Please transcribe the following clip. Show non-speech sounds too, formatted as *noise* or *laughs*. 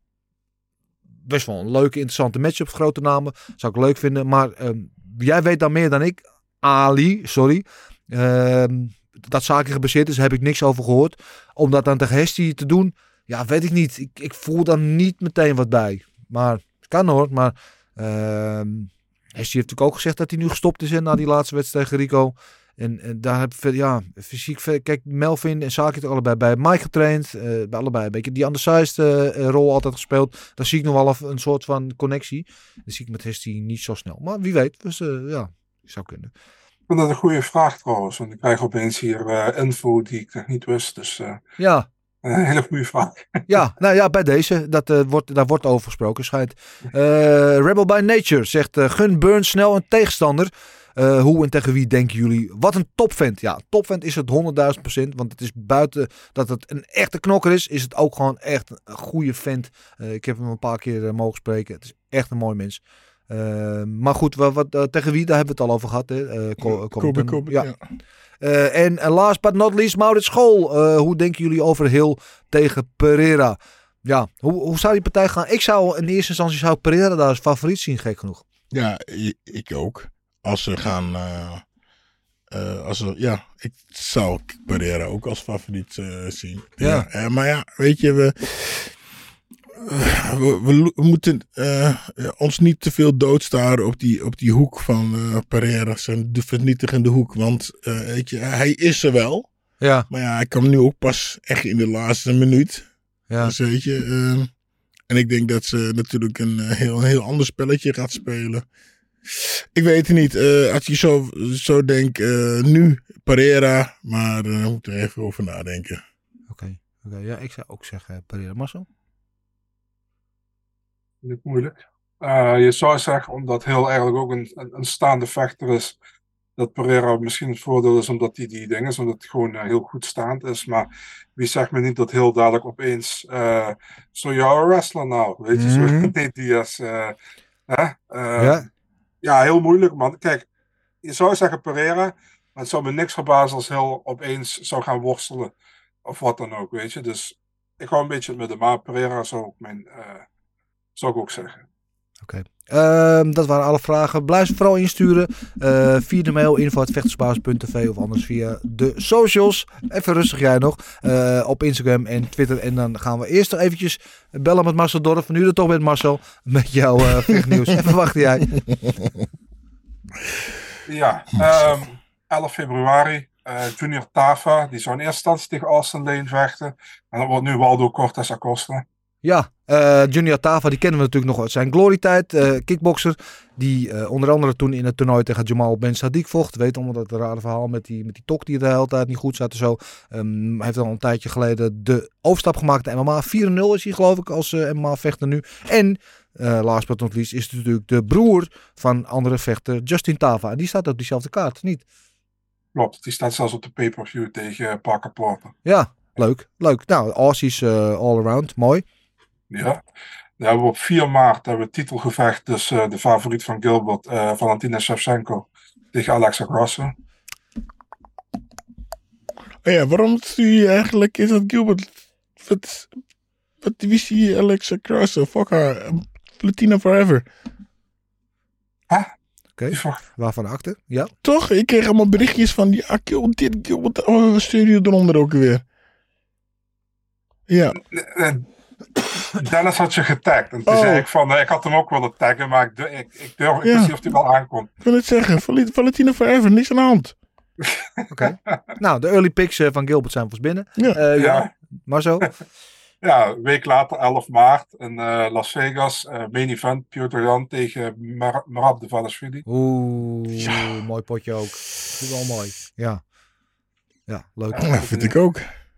best wel een leuke, interessante matchup, grote namen. Zou ik leuk vinden, maar ehm, jij weet dan meer dan ik. Ali, sorry. Ehm, dat Saki gebaseerd is, heb ik niks over gehoord. Om dat dan tegen Hesti te doen, ja, weet ik niet. Ik, ik voel dan niet meteen wat bij. Maar kan hoor. Maar ehm Hesti heeft natuurlijk ook gezegd dat hij nu gestopt is na die laatste wedstrijd tegen Rico. En, en daar heb ik, ja, fysiek, kijk, Melvin en Saki hebben allebei bij Mike getraind. eh, bij allebei een beetje die undersized eh, rol altijd gespeeld. Daar zie ik nog wel een, een soort van connectie. Dat zie ik met Hesti niet zo snel. Maar wie weet, dus ja, zou kunnen. Ik vind dat een goede vraag trouwens, want ik krijg opeens hier eh, info die ik nog niet wist. Dus eh, Ja, een hele goede vraag. *laughs* Ja, nou ja, bij deze. Dat, eh, wordt, daar wordt over gesproken, schijnt. Rebel by Nature zegt... gun Burns snel een tegenstander. Hoe en tegen wie denken jullie? Wat een topvent. Ja, topvent is het 100.000 procent. Want het is buiten dat het een echte knokker is... is het ook gewoon echt een goede vent. Ik heb hem een paar keer mogen spreken. Het is echt een mooi mens. Eh, maar goed, wat, wat, eh, tegen wie? Daar hebben we het al over gehad. Hè? Eh, Co- Kobe, Covington. Kobe, ja. ja. Eh, en last but not least, Maurits School. Eh, hoe denken jullie over Hill tegen Pereira? Ja, hoe, hoe zou die partij gaan? Ik zou in eerste instantie zou ik Pereira daar als favoriet zien, gek genoeg. Ja, ik ook. Als ze gaan. eh, eh, als ze, ja, ik zou Pereira ook als favoriet eh, zien. Ja. maar ja, weet je, we. *laughs* We, we, we moeten eh, ons niet te veel doodstaren op die, op die hoek van eh, Pereira, zijn de vernietigende hoek. Want eh, weet je, hij is er wel. Ja, Maar ja, hij kwam nu ook pas echt in de laatste minuut. ja. Dus weet je, ehm, en ik denk dat ze natuurlijk een heel, een heel ander spelletje gaat spelen. Ik weet het niet. als je zo, zo denkt, nu Pereira, maar daar moet er even over nadenken. Oké, oké. ja, ik zou ook zeggen Pereira. Marcel? Niet moeilijk. Eh, je zou zeggen, omdat heel eigenlijk ook een, een, een staande vechter is, dat Pereira misschien het voordeel is omdat hij die dingen is, omdat hij gewoon eh, heel goed staand is. Maar wie zegt me niet dat heel dadelijk opeens eh zo jouw wrestler nou, weet je, zo *laughs* nee, Diaz. hè? Ja. ja, heel moeilijk man. Kijk, je zou zeggen Pereira, maar het zou me niks verbazen als heel opeens zou gaan worstelen. Of wat dan ook, weet je. Dus ik hou een beetje het midden, maar Pereira zou ook mijn, zou ik ook zeggen. Ehm, dat waren alle vragen. Blijf ze vooral insturen. eh, via de mail info.vechtersbaas.tv of anders via de socials. Even rustig jij nog. eh, op Instagram en Twitter. En dan gaan we eerst nog eventjes bellen met Marcel Dorf. Nu er toch bent Marcel. Met jouw eh vechtnieuws. *laughs* Even wachten jij. Ja, ehm 11 februari. eh, Junior Tafa, die zou in eerste instantie tegen Austin Lane vechten. En dat wordt nu Waldo Cortes Acosta. Ja, eh, Junior Tava, die kennen we natuurlijk nog uit zijn glorytijd. eh kickboxer, die eh, onder andere toen in het toernooi tegen Jamal Ben Sadiq vocht. Weet allemaal dat rare verhaal met die, met die tok die de hele tijd niet goed zat en zo. Ehm, hij heeft al een tijdje geleden de overstap gemaakt naar MMA. 4-0 is hij geloof ik als MMA-vechter nu. En, last but not least, is het natuurlijk de broer van andere vechter, Justin Tava. En die staat op diezelfde kaart, niet? Klopt, die staat zelfs op de pay-per-view tegen Parker Porter. Ja, leuk. Leuk. Nou, Aussies all around. Mooi. Ja. Dan hebben we op 4 maart hebben we het titelgevecht tussen de favoriet van Gilbert, eh Valentina Shevchenko, tegen Alexa Grasso. Oh ja, waarom stuur je eigenlijk, is dat Gilbert, wat, wat wie is die Alexa Grasso? Fuck haar, Platina Forever. Oké, waarvan achter? Ja. Toch? Ik kreeg allemaal berichtjes van die, ah, Gilbert dit, Gilbert. Oh, we sturen je eronder ook weer. Ja. Dennis had je getagd. En toen Oh. zei ik van, eh, ik had hem ook willen taggen, maar ik, ik, ik durf, ik Ja. niet of hij wel aankomt. Ik wil het zeggen, Val- Valentina Forever, niks aan de hand. *laughs* Oké. nou, de early picks eh, van Gilbert zijn vast binnen. Ja. Eh, ja. Ja. Maar zo. *laughs* Ja, een week later, 11 maart, in eh, Las Vegas, eh, main event, Piotr Jan tegen Mar Marab de Valashvili. Oeh, mooi potje ook. Dat is wel mooi. Ja. Ja, leuk. Ja, vind ik ook.